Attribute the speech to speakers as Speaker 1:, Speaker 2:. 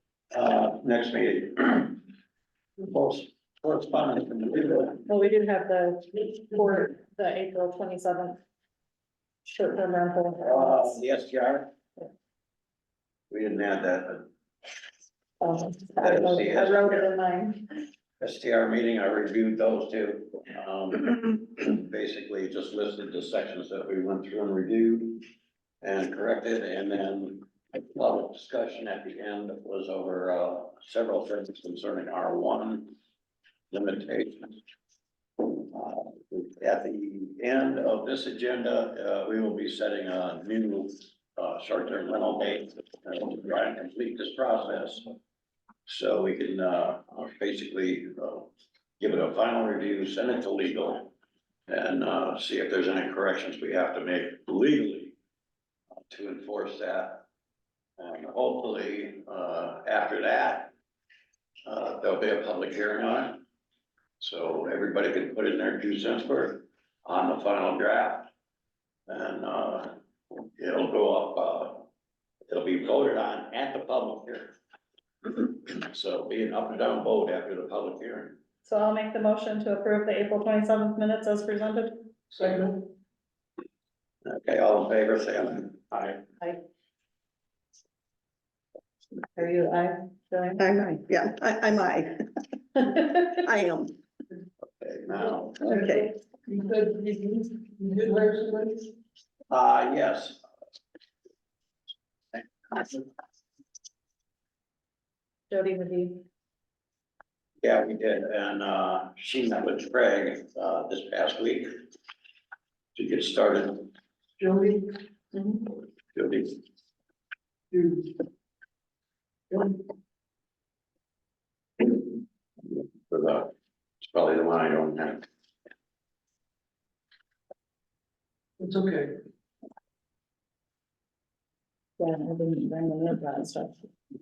Speaker 1: uh, next meeting. Post- Correspondence from the legal.
Speaker 2: Well, we do have the, for the April twenty-seventh. Short-term
Speaker 1: Uh,
Speaker 2: rental.
Speaker 1: the STR. We didn't add that,
Speaker 2: Um, I
Speaker 1: that is the
Speaker 2: wrote- I wrote it in mine.
Speaker 1: but STR meeting, I reviewed those two. Um, basically just listed the sections that we went through and reviewed and corrected, and then a lot of discussion at the end was over, uh, several things concerning R one limitations. Uh, At the end of this agenda, uh, we will be setting a new, uh, short-term rental date and try and complete this process. So we can, uh, basically, uh, give it a final review, send it to legal. And, uh, see if there's any corrections we have to make legally uh, to enforce that. And hopefully, uh, after that, uh, there'll be a public hearing on it. So everybody can put in their two cents worth on the final draft. And, uh, it'll go up, uh, it'll be voted on at the public hearing. So be an up and down vote after the public hearing.
Speaker 2: So I'll make the motion to approve the April twenty-seventh minutes as presented.
Speaker 3: Second,
Speaker 1: Okay, all in favor, say aye. Aye.
Speaker 2: Are you, I, Joanne?
Speaker 4: I'm, aye. yeah, I, I'm, I, I am,
Speaker 1: Okay, now,
Speaker 4: okay.
Speaker 3: you said you you did hire somebody?
Speaker 1: uh, yes,
Speaker 2: Jody McGee.
Speaker 1: yeah, we did, and, uh, she met with Craig, uh, this past week. To get started,
Speaker 3: Jody,
Speaker 2: Mm-hmm.
Speaker 1: She'll be-
Speaker 3: you. Jody?
Speaker 1: for the, it's probably the one I don't have.
Speaker 3: It's okay.
Speaker 2: Yeah, I didn't bring the note down, so.